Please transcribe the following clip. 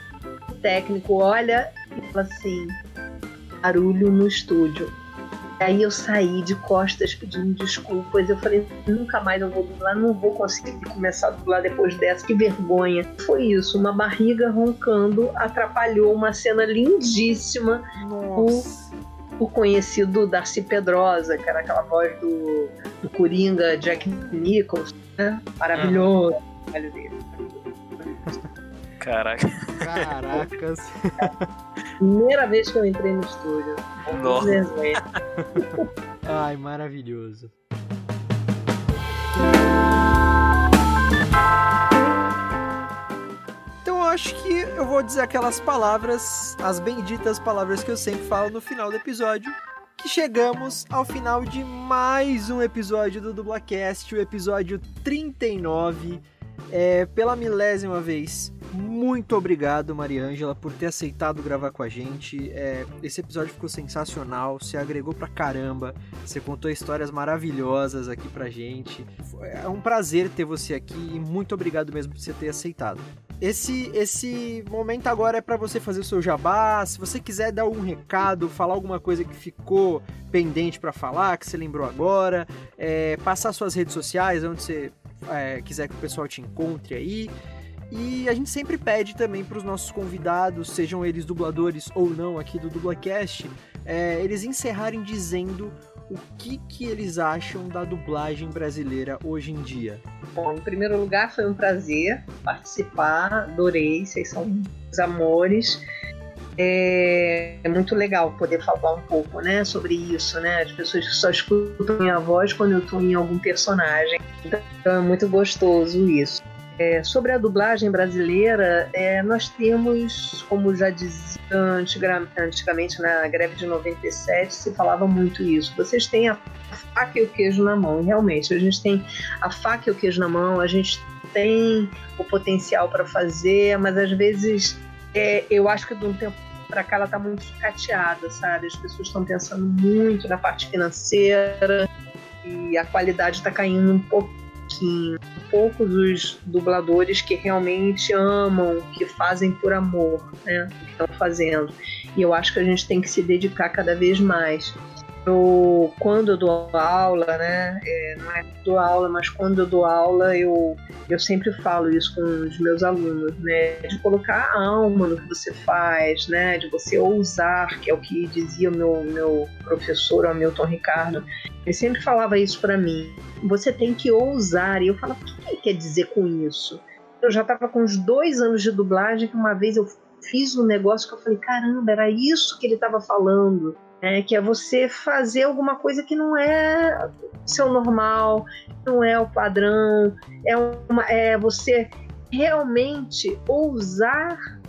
O técnico olha e fala assim: barulho no estúdio. Aí eu saí de costas pedindo desculpas. Eu falei, nunca mais eu vou dublar, não vou conseguir começar a dublar depois dessa, que vergonha. Foi isso, uma barriga roncando atrapalhou uma cena lindíssima. Nossa. O, o conhecido Darcy Pedrosa, que era aquela voz do, do Coringa Jack Nicholson Né? Maravilhoso o trabalho dele. Caraca. Caracas. Primeira vez que eu entrei no estúdio. Nossa. Ai, maravilhoso. Então eu acho que eu vou dizer aquelas palavras, as benditas palavras que eu sempre falo no final do episódio, que chegamos ao final de mais um episódio do Dublacast, o episódio 39, é, pela milésima vez. Muito obrigado, Mariângela, por ter aceitado gravar com a gente. É, esse episódio ficou sensacional, você agregou pra caramba, você contou histórias maravilhosas aqui pra gente. É um prazer ter você aqui e muito obrigado mesmo por você ter aceitado. Esse, esse momento agora é para você fazer o seu jabá. Se você quiser dar um recado, falar alguma coisa que ficou pendente para falar, que você lembrou agora, é, passar suas redes sociais, onde você é, quiser que o pessoal te encontre aí. E a gente sempre pede também para os nossos convidados, sejam eles dubladores ou não aqui do Dublacast, é, eles encerrarem dizendo o que, que eles acham da dublagem brasileira hoje em dia. Bom, em primeiro lugar, foi um prazer participar, adorei, vocês são os amores. É, é, muito legal poder falar um pouco, né, sobre isso, né? As pessoas só escutam minha voz quando eu estou em algum personagem. Então é muito gostoso isso. É, sobre a dublagem brasileira, é, nós temos, como já dizia antigamente na greve de 97, se falava muito isso. Vocês têm a faca e o queijo na mão, e realmente, a gente tem a faca e o queijo na mão, a gente tem o potencial para fazer, mas às vezes é, eu acho que de um tempo para cá ela está muito sucateada, sabe? As pessoas estão pensando muito na parte financeira e a qualidade está caindo um Poucos os dubladores que realmente amam, que fazem por amor, né? O que estão fazendo. E eu acho que a gente tem que se dedicar cada vez mais eu, quando eu dou aula, né, é, não é dou aula, mas quando eu dou aula, eu, eu sempre falo isso com os meus alunos, né, de colocar a alma no que você faz, né, de você ousar, que é o que dizia o meu, meu professor, Hamilton Ricardo, ele sempre falava isso para mim, você tem que ousar, e eu falava, o que ele quer dizer com isso? Eu já estava com uns dois anos de dublagem, que uma vez eu fiz um negócio que eu falei, caramba, era isso que ele estava falando, né? que é você fazer alguma coisa que não é seu normal, não é o padrão, é, uma, é você realmente ousar